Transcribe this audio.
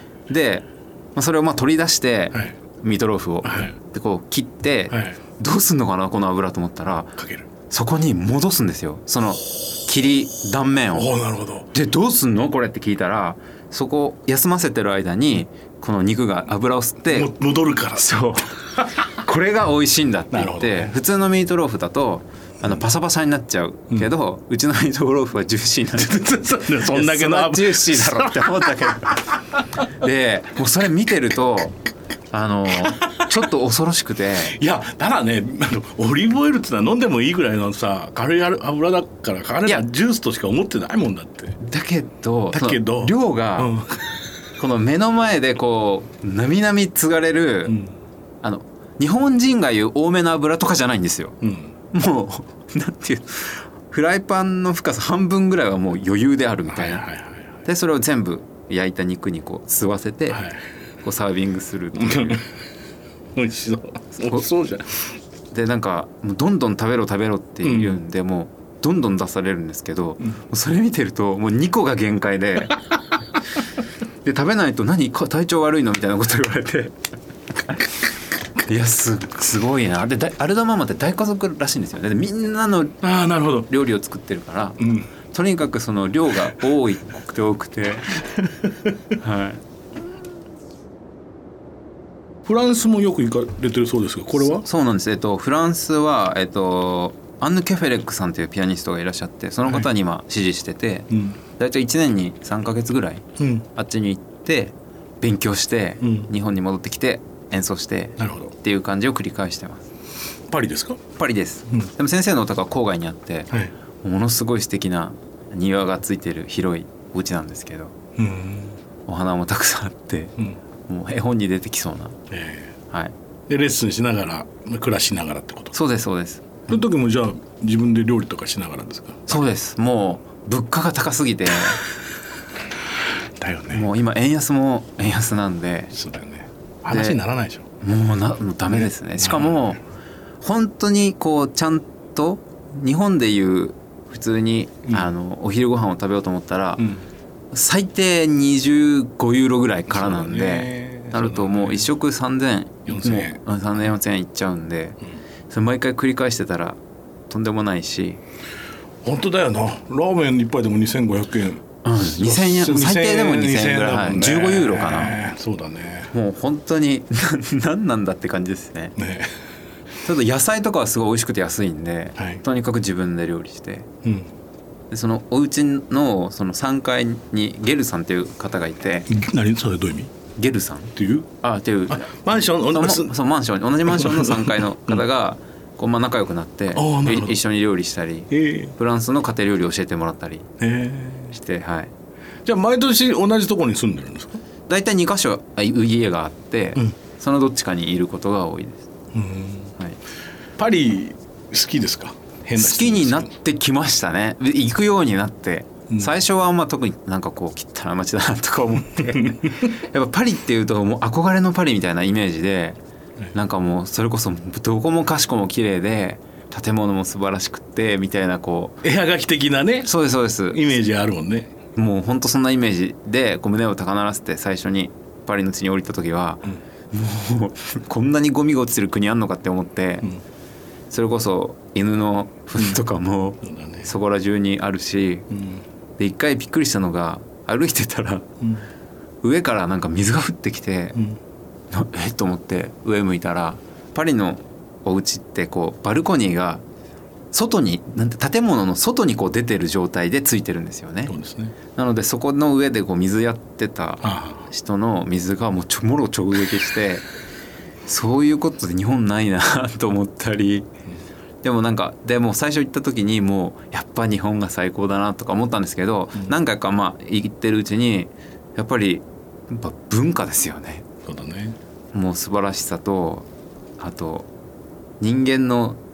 で、まあ、それをまあ取り出して、はいミートローフを、はいでこう切って、はいどうすんのかなこの油と思ったらかけるそこに戻すんですよその切り断面を。おおなるほどでどうすんのこれって聞いたらそこ休ませてる間にこの肉が油を吸っても戻るからそうこれが美味しいんだってなる言っほどて、ね普通のミートローフだとあのパサパサになっちゃうけど、うちのミートローフはジューシーなん でそんだけのいやそジューシーだろって思ったけ どでもうそれ見てるとあのちょっと恐ろしくていやただねあのオリーブオイルってのは飲んでもいいぐらいのさ軽い油だからあれいはやジュースとしか思ってないもんだってだけどだけどその量が、うんこの目の前でこうなみなみつがれる、うんあの日本人が言う多めの油とかじゃないんですよ。うんもうなんていうフライパンの深さ半分ぐらいはもう余裕であるみたはいいはな、いはいでそれを全部焼いた肉にこう吸わせて、はいこうサービングするっていう 美味しそう美味しそうじゃんでなんかもうどんどん食べろ食べろっていうんで、もうどんどん出されるんですけど、もうそれ見てるともう2個が限 界でで食べないと何か体調悪いのみたいなこと言われていやすすごいなでだアルダママって大家族らしいんですよねでみんなのああなるほど料理を作ってるから、うんとにかくその量が多い くて多くてはいフランスもよく行かれてるそうですがこれはそうなんです、えっと、フランスは、えっと、アンヌ・ケフェレックさんというピアニストがいらっしゃってその方に今支持してて、うん大体1年に3か月ぐらいうんあっちに行って勉強して、うん日本に戻ってきて演奏してなるほどっていう感じを繰り返してますパリですかパリです、うんでも先生のお宅は郊外にあって、はいものすごい素敵な庭がついてる広いお家なんですけどうんお花もたくさんあってうんもう絵本に出てきそうなえはいーでレッスンしながら暮らしながらってことそうですそうですその時もじゃあ自分で料理とかしながらですかそうですもう物価が高す ぎてだよねもう今円安も円安なんでそうだよね話にならないでしょもうなもうダメですねしかも本当にこうちゃんと日本でいう普通に、うんあのお昼ご飯を食べようと思ったら、うん最低25ユーロぐらいからなんそうだで、ねなるともう一食3000 4000円もううん3000 4000円いっちゃうんで、それ毎回繰り返してたらとんでもないし、本当だよなラーメン一杯でも2500円うん、2000円最低でも2000円ぐらい、はい15ユーロかななそうだねもう本当に 何なんだって感じですねねただ野菜とかはすごい美味しくて安いんで、はいとにかく自分で料理してうんでそのお家のその3階にゲルさんっていう方がいて何それどういう意味っゲルさんていうあっていうあマンションそ同のじそうマンション同じマンションの3階の方がこうまあ仲良くなってあーなるほどい一緒に料理したりえフランスの家庭料理を教えてもらったりええしてはえいじゃあ毎年同じところに住んでるんですか大体2か所あい家があって、うんそのどっちかにいることが多いです、うんはい、パリ好きですか変な好きになってきましたねで行くようになって、うん最初はあんま特になんかこう汚い街だなとか思って やっぱパリっていうともう憧れのパリみたいなイメージでねなんかもうそれこそどこもかしこも綺麗で建物も素晴らしくてみたいなこ絵はがき的なねうそうですそうですイメージあるもんねもうほんとそんなイメージでこう胸を高鳴らせて最初にパリの地に降りた時は、もうこんなにゴミが落ちてる国あんのかって思って、うんそれこそ犬の糞とかもそうだねそこら中にあるしうんで一回びっくりしたのが歩いてたらうん上からなんか水が降ってきてう、んなえっと思って上向いたらパリのお家ってこうバルコニーが外になんて建物の外にこう出てる状態でついてるんですよねそうですねなのでそこの上でこう水やってたあ人の水がもうちょもろ直撃してそういうことで日本ないなと思ったりでもなんかでも最初行った時にもうやっぱ日本が最高だなとか思ったんですけど、うん何回かまあ行ってるうちにやっぱりやっぱ文化ですよねあそうだねもう素晴らしさとあと人間の